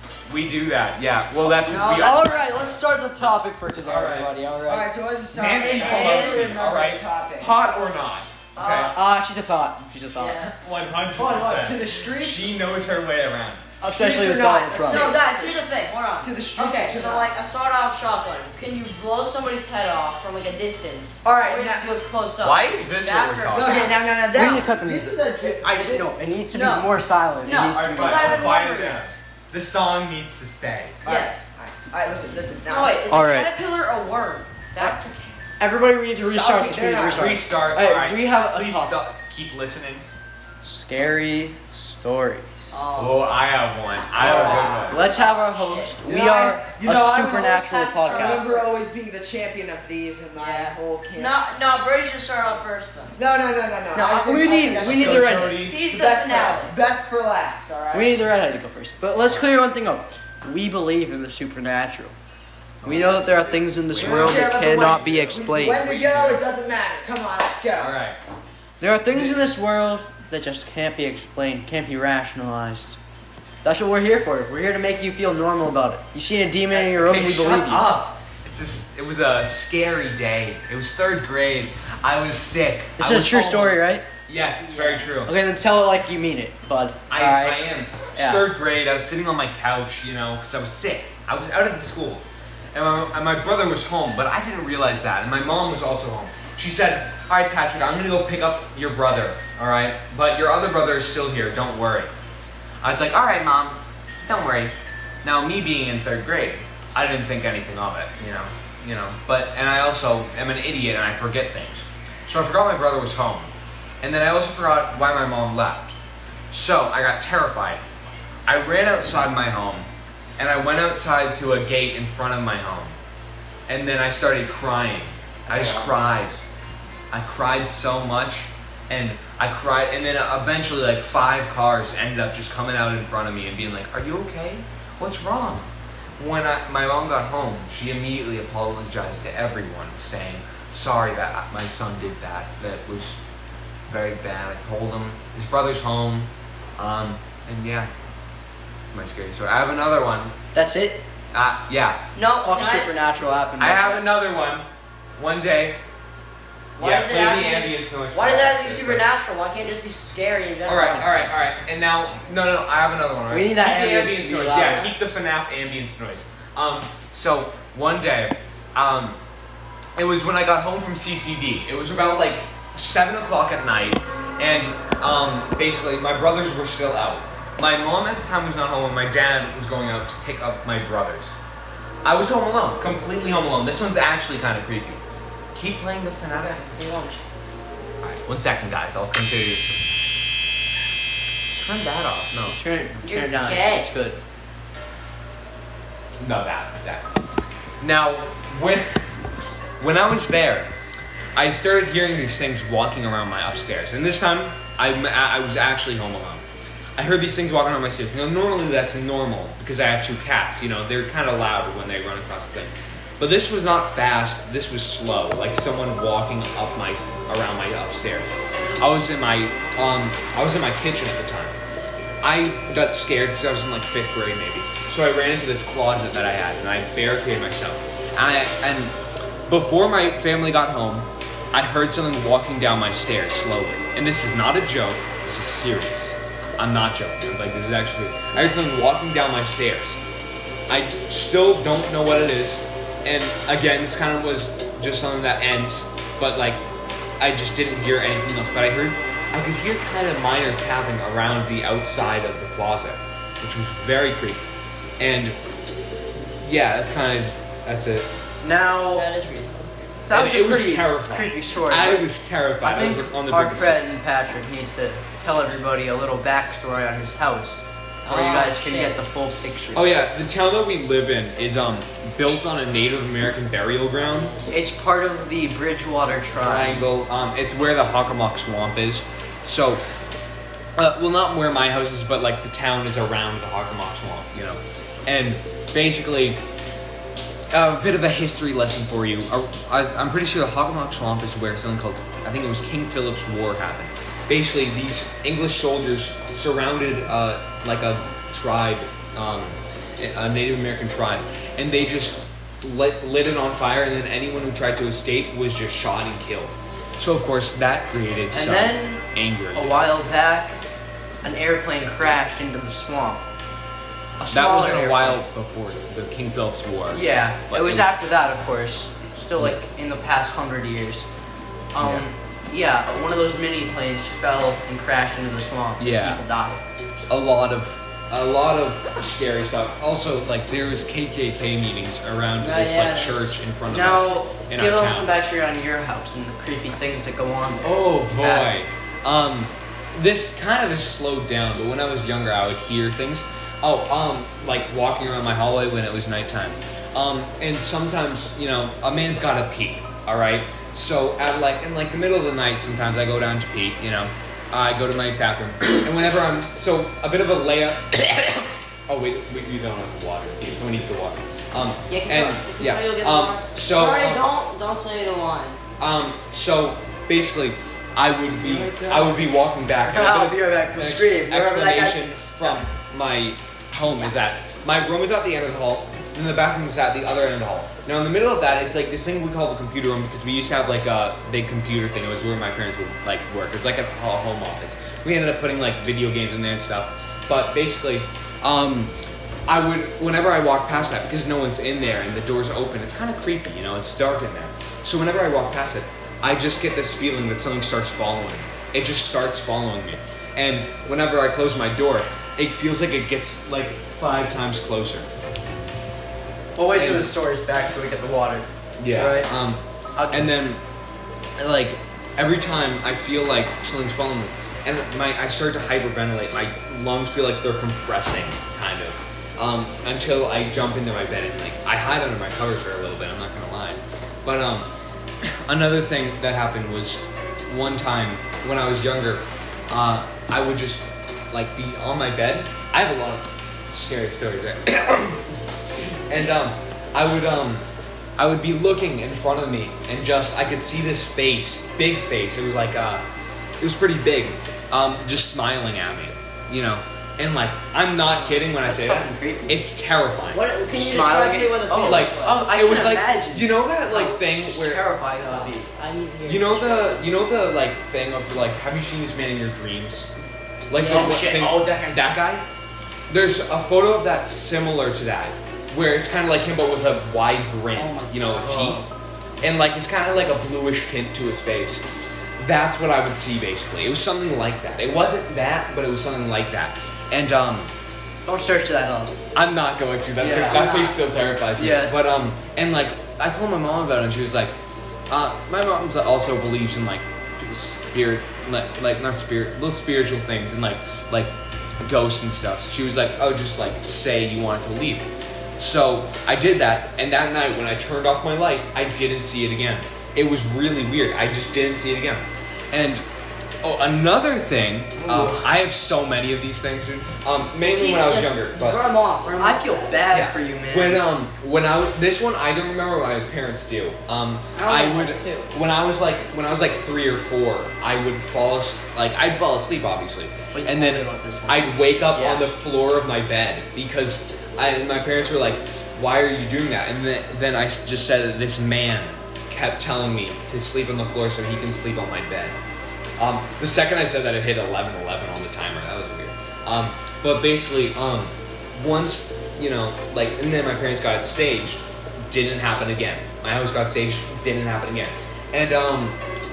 We do that, yeah. Well, that's No, we All all. right, let's start the topic for today, All right. everybody. All All right. right, so what's the topic? Nancy It Pelosi. is. All right, Topic. hot or not? Okay, Ah, she's a thought. She's a thought. Yeah. one Come on, look, to hundred the streets. She knows her way around. Especially with Streets are not- Donald Trump. So guys, here's the thing. Hold on. To the streets. Okay, to so the- like a sawed-off shotgun. Can you blow somebody's head off from like a distance? All Or right, you now- do it close up. Why is this what Back we're or talking front? Okay, now, now, We now, need to that, cut the this is a. I just no. It needs to be No. more silent. It No. needs All to right, be Because I fine. haven't Quiet wondered down. this. The song needs to stay. Yes. All right, listen, listen. Now, No wait. Is All a right. caterpillar a worm? Back to Everybody, we need to restart Sorry, this. We need to they're not- restart. Restart. Hey, All right, we have a Please topic. stop. Keep listening. Scary stories. Oh. Oh, I have one. I have a good one. Let's have our host. You We know, I- are you know, a I'm a supernatural host, I I podcast. remember always being the champion of these in my Yeah. whole camp. No, no. Brady should start off first then. No, no, no, no, no. No, I think- we I need- think I we should need go the to red- Jody, He's the, best snap. For, best for last, alright? We need the redhead to go first. But let's clear one thing up. We believe in the supernatural. We know that there are things in this We world don't care that about the cannot white be people. explained. when we go, it doesn't matter. Come on, let's go. All right. There are things in this world that just can't be explained, can't be rationalized. That's what we're here for. We're here to make you feel normal about it. You see a demon in your room, Okay, we shut believe you. up. It's just, it was a scary day. It was third grade. I was sick. This I is a was true all- story, right? Yes, it's very true. Okay, then tell it like you mean it, bud. I, I Alright. am. It's Yeah. Third grade. I was sitting on my couch, you know, because I was sick. I was out of the school, and my, and my brother was home, but I didn't realize that. And my mom was also home. She said, "All right, Patrick, I'm gonna go pick up your brother. All right, but your other brother is still here. Don't worry." I was like, "All right, mom, don't worry." Now, me being in third grade, I didn't think anything of it, you know, you know. But and I also am an idiot and I forget things, so I forgot my brother was home, and then I also forgot why my mom left. So I got terrified. I ran outside my home, and I went outside to a gate in front of my home, and then I started crying. I just cried. I cried so much, and I cried, and then eventually, like five cars ended up just coming out in front of me and being like, "Are you okay? What's wrong?" When I, my mom got home, she immediately apologized to everyone, saying, "Sorry that I- my son did that. That was very bad. I told him his brother's home, um, and yeah, my scary story. I have another one. That's it. Uh, yeah, No. Fuck can I- supernatural happened. I have another one. One day. Why yeah, does it play have to be- the ambience noise. Why for does that have that. to be supernatural? Why can't it just be scary? And All right, all right, all right. And now, no, no, no I have another one. all Right? We need that keep the ambience to be noise. louder. Yeah, keep the FNAF ambience noise. Um, so one day, um, it was when I got home from CCD. It was about like seven o'clock at night, and um, basically my brothers were still out. My mom at the time was not home, and my dad was going out to pick up my brothers. I was home alone, completely home alone. This one's actually kind of creepy. Keep playing the fanatic. You won't. Alright, one second, guys. I'll come to you. Turn that off. No. Turn, You're turn it down. gay. It's, it's good. No, that that. Now, when when I was there, I started hearing these things walking around my upstairs, and this time I I was actually home alone. I heard these things walking around my stairs. Now, normally that's normal because I have two cats. You know, they're kind of loud when they run across the thing. But this was not fast. This was slow, like someone walking up my around my upstairs. I was in my um I was in my kitchen at the time. I got scared because I was in like fifth grade maybe. So I ran into this closet that I had and I barricaded myself. And, I, and before my family got home, I heard something walking down my stairs slowly. And this is not a joke. This is serious. I'm not joking. Like this is actually. I heard something walking down my stairs. I still don't know what it is. And again, this kind of was just something that ends, but like I just didn't hear anything else. But I heard, I could hear kind of minor tapping around the outside of the closet, which was very creepy. And yeah, that's kind of just, that's it. Now That is real. that was And a it was pretty terrifying. creepy short. I but was terrified. I I, think was on the our brink of tears. friend Patrick needs to tell everybody a little backstory on his house, where you Oh, guys can shit. get the full picture. Oh yeah, the town that we live in is um built on a Native American burial ground. It's part of the Bridgewater Tribe. triangle. Um, it's where the Hockomock Swamp is. So, uh, well, not where my house is, but like the town is around the Hockomock Swamp, you know. And basically, a bit of a history lesson for you. Uh, I, I'm pretty sure the Hockomock Swamp is where something called, I think it was King Philip's War happened. Basically, these English soldiers surrounded uh, like a tribe, um, a Native American tribe, and they just lit, lit it on fire, and then anyone who tried to escape was just shot and killed. So, of course, that created some then- anger. A while back, an airplane crashed into the swamp. A That smaller was a airplane. while before the King Philip's War. Yeah, But it was it- after that, of course. Still, like in the past hundred years. Um, yeah. one of those mini planes fell and crashed into the swamp. Yeah. people died. a lot of a lot of scary stuff. Also, like there was KKK meetings around Oh, this yeah. like church in front of Now, us in Ah, give our them town. some backstory on your house and the creepy things that go on. there. Oh Yeah. boy. Um, this kind of is slowed down, but when I was younger, I would hear things. Oh, um, like walking around my hallway when it was nighttime. Um, and sometimes, you know, a man's got to pee. All right. So at like in like the middle of the night, sometimes I go down to pee. You know, I go to my bathroom, and whenever I'm so a bit of a layup. oh wait, wait, you don't have the water. Someone needs the water. Um, Yeah, can and tell- can yeah. tell you'll get the um, line. so Sorry, um, don't don't say the line. um, so basically, I would be I would be walking back. And Oh I'll a bit be right of back from an the stream. Wherever that guy- Explanation from my home is that my room is at the end of the hall, and the bathroom is at the other end of the hall. Now in the middle of that is like this thing we call the computer room because we used to have like a big computer thing. It was where my parents would like work. It was like a ho- home office. We ended up putting like video games in there and stuff. But basically, um, I would whenever I walk past that because no one's in there and the door's open. It's kind of creepy, you know. It's dark in there. So whenever I walk past it, I just get this feeling that something starts following me. It just starts following me. And whenever I close my door, it feels like it gets like five times closer. We'll wait till and- the story's back so we get the water. Right. Um, I'll- and then, like, every time I feel like something's following me, and my I start to hyperventilate. My lungs feel like they're compressing, kind of, um, until I jump into my bed and like I hide under my covers for a little bit. I'm not gonna lie, but um, another thing that happened was one time when I was younger, uh, I would just like be on my bed. I have a lot of scary stories. Right? and um, I would um, I would be looking in front of me, and just I could see this face, big face. It was like uh, it was pretty big, um, just smiling at me, you know. And like, I'm not kidding when I That's say fucking that. creepy. It's terrifying. What can you Smiling describe to me what the at- face oh, Like, looked oh, I it was can like, imagine. you know that like thing Just where terrified that would be. I need to hear. you know the you know the like thing of like have you seen this man in your dreams? Like Yeah. the Oh, shit. thing, Oh, that guy. That guy. There's a photo of that similar to that, where it's kind of like him but with a wide grin, Oh my you know, God. teeth, and like it's kind of like a bluish tint to his face. That's what I would see basically. It was something like that. It wasn't that, but it was something like that. And um, Don't search that up. I'm not going to. That, Yeah. that face still terrifies me. Yeah. But um, and like I told my mom about it, and she was like, uh, my mom also believes in like spirit, like, like not spirit, little spiritual things, and like like ghosts and stuff. So she was like, oh, just like say you wanted to leave. So I did that, and that night when I turned off my light, I didn't see it again. It was really weird. I just didn't see it again. And oh, another thing, uh, I have so many of these things, dude. Um, mainly when I was Yes, younger, but Run them off. Run 'em I off. feel bad Yeah. for you, man. When um when I w- this one I don't remember what my parents do. Um I I, don't would know, too. when I was like when I was like three or four I would fall as- like I'd fall asleep obviously Wait, and tell then me about this one. I'd wake up Yeah. on the floor of my bed because I, and my parents were like why are you doing that and then then I s- just said that this man kept telling me to sleep on the floor so he can sleep on my bed. Um, the second I said that, it hit 11 11 on the timer. That was weird. Um, but basically, um, once, you know, like, and then my parents got saged, didn't happen again. My house got saged, didn't happen again. And um,